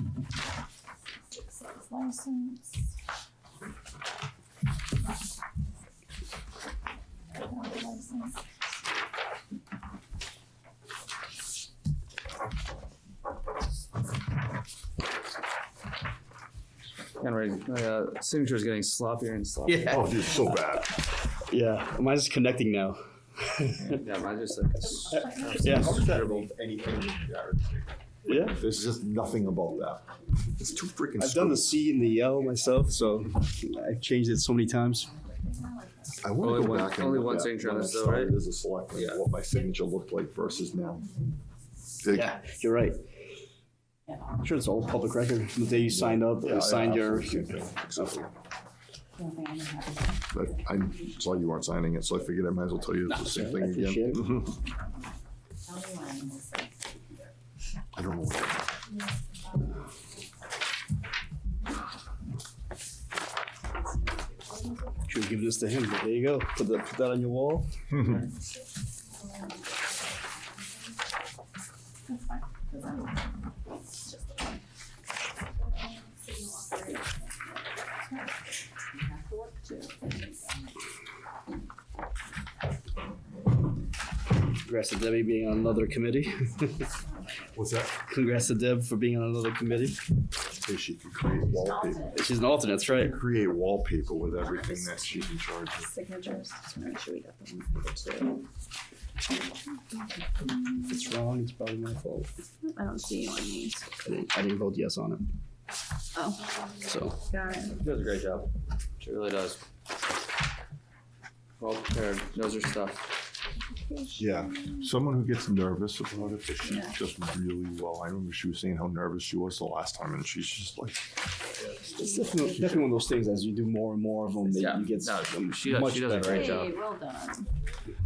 License. License. Anyway, my uh, signature's getting sloppier and sloppier. Yeah, Oh, dude, so bad. yeah. Mine's just connecting now. Yeah, mine's just like. s- Yeah, Terrible. Anything. yeah. There's just nothing about that. It's too freaking. I've done the C and the L myself, so I've changed it so many times. I want Only to go one- back and only look one at signature on when I this though, started right? As a selectman, Yeah. what my signature looked like versus now. Yeah, you're right. I'm sure it's all public record. The day you signed up, Yeah, you signed yeah, your. absolutely. Exactly. Nothing I'm happy with. I- I saw you weren't signing it, so I figured I might as well tell you it's the same thing I appreciate again. it. Mhm. Tell me why I'm this way. I don't know. what- Should give this to him. But there you go. Put that, put that on your wall. That's fine, 'cause I'm- it's just the one. You have to work too. Congrats to Debbie being on another committee. What's that? Congrats to Deb for being on another committee. Hey, she can create wallpaper. She's an alternate, that's right. Create wallpaper with everything that she's in charge of. Signatures, just wanna make sure we got the one for the two. If it's wrong, it's probably my fault. I don't see you on these. I didn't, I didn't vote yes on it, Oh, so. got it. She does a great job. She really does. Well prepared, knows her stuff. Yeah, someone who gets nervous about it, but she's Yeah. just really well. I remember she was saying how nervous she was the last time, and she's just like, It's definitely, definitely one of those things, as you do more and more of them, that Yeah, you get no, she does- much she does a better. Great Hey, job. well done.